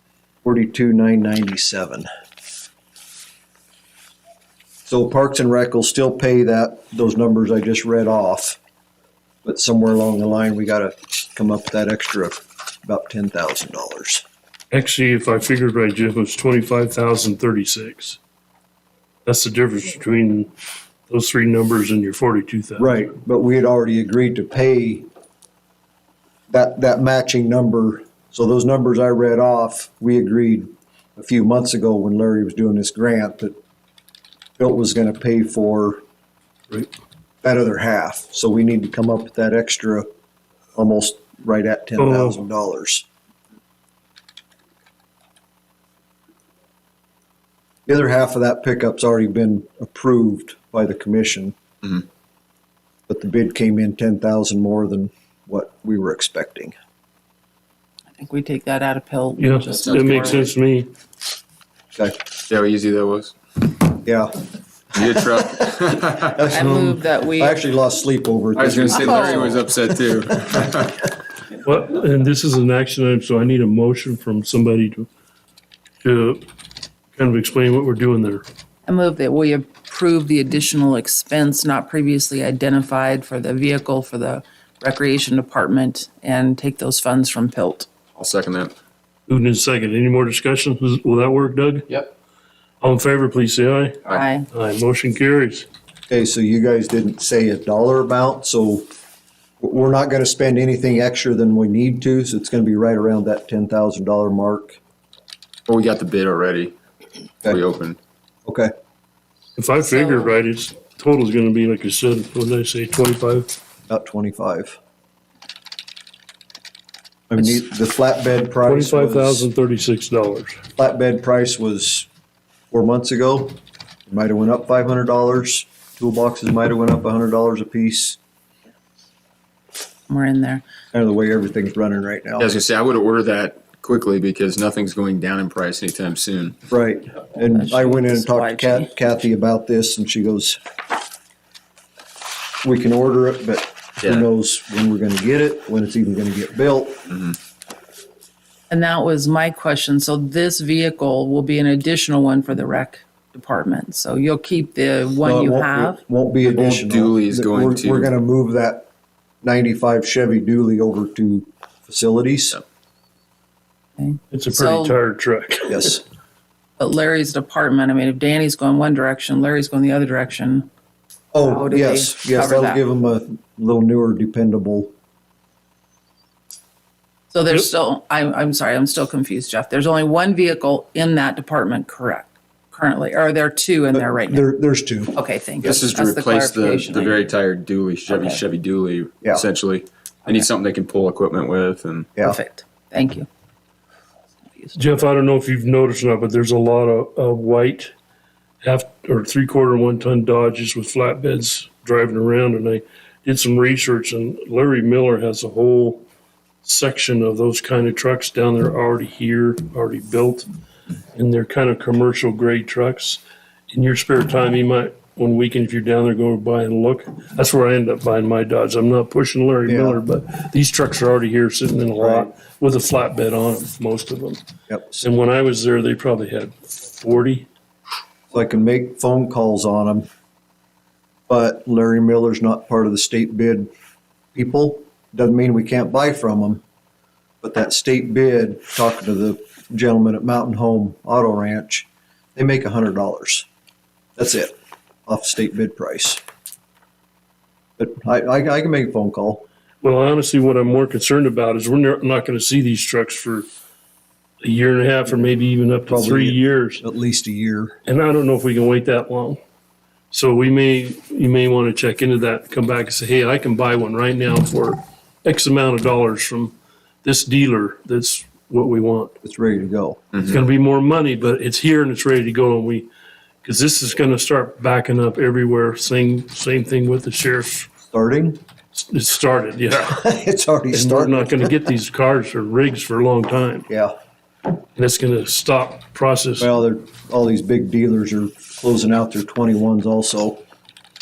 forty-two nine ninety-seven. So Parks and Rec will still pay that, those numbers I just read off. But somewhere along the line, we gotta come up with that extra, about ten thousand dollars. Actually, if I figured right, Jeff, it was twenty-five thousand thirty-six. That's the difference between those three numbers and your forty-two thousand. Right, but we had already agreed to pay that, that matching number. So those numbers I read off, we agreed a few months ago when Larry was doing this grant that Bill was gonna pay for Right. that other half. So we need to come up with that extra, almost right at ten thousand dollars. The other half of that pickup's already been approved by the commission Mm-hmm. but the bid came in ten thousand more than what we were expecting. I think we take that out of pill. Yeah, Just- that makes sense to me. Okay, See how easy that was? yeah. You get truck. I move that we, Um, I actually lost sleep over it. I was gonna say Larry was upset too. What, and this is an action item, so I need a motion from somebody to, to kind of explain what we're doing there. I move that we approve the additional expense not previously identified for the vehicle for the recreation department and take those funds from PILT. I'll second that. Moving in second. Any more discussion? Does- Will that work, Doug? Yep. All in favor, please say aye. Aye. Aye, motion carries. Okay, so you guys didn't say a dollar amount, so we're not gonna spend anything extra than we need to, so it's gonna be right around that ten thousand dollar mark. Well, we got the bid already. We Okay. opened. Okay, If I figured So- right, it's, total's gonna be, like you said, what did I say, twenty-five? about twenty-five. I mean, the the flatbed price was, Twenty-five thousand thirty-six dollars. flatbed price was four months ago. It Might have went up five hundred dollars. Toolboxes might have went up a hundred dollars a piece. We're in there. kind of the way everything's running right now. I was gonna say, I would order that quickly because nothing's going down in price anytime soon. Right. And I went in and talked to Supply Kat- Kathy about this and she goes, we can order it, but who Yeah. knows when we're gonna get it, when it's even gonna get built. And that was my question. So this vehicle will be an additional one for the rec department. So you'll keep the No, one it you won't- have. it Won't be additional. dually is going We're- to- We're gonna move that ninety-five Chevy dually over to facilities. Yep. It's a So- pretty tired truck. Yes. But Larry's department, I mean, if Danny's going one direction, Larry's going the other direction. How Oh, do they yes, yes, cover that'll that? give them a little newer dependable. So Yep. there's still, I'm, I'm sorry, I'm still confused, Jeff. There's only one vehicle in that department, correct? Currently, or there are two in there right now? There, there's two. Okay, thank you. This is to That's the replace the, clarification the I very needed. tired dually, Chevy, Okay. Chevy dually, Yeah. essentially. They need something they can pull equipment with and Yeah. Perfect, thank you. Jeff, I don't know if you've noticed or not, but there's a lot of, of white half or three quarter one ton Dodges with flatbeds driving around. And I did some research, and Larry Miller has a whole section of those kind of trucks down there already here, already built. And they're kind of commercial grade trucks. In your spare time, you might, one weekend, if you're down there, go by and look. That's where I end up buying my Dodge. I'm not pushing Larry Yeah. Miller, but these trucks are already here sitting in a Right. lot with a flatbed on them, most of them. Yep. So And when I was there, they probably had 40. I can make phone calls on them. But Larry Miller's not part of the state bid people. Doesn't mean we can't buy from them. But that state bid, talking to the gentleman at Mountain Home Auto Ranch, they make a hundred dollars. That's it, off state bid price. But I, I, I can make a phone call. Well, honestly, what I'm more concerned about is we're ne- not going to see these trucks for a year and a half or maybe even up to Probably. three years. At least a year. And I don't know if we can wait that long. So we may, you may want to check into that, come back and say, hey, I can buy one right now for X amount of dollars from this dealer. That's what we want. It's ready to go. It's going to be more money, but it's here and it's ready to go. And we, because this is going to start backing up everywhere. Same, same thing with the sheriff's Starting? It started, yeah. It's already And we're starting. not gonna get these cars or rigs for a long time. Yeah. And it's gonna stop process. Well, they're, all these big dealers are closing out their twenty-ones also.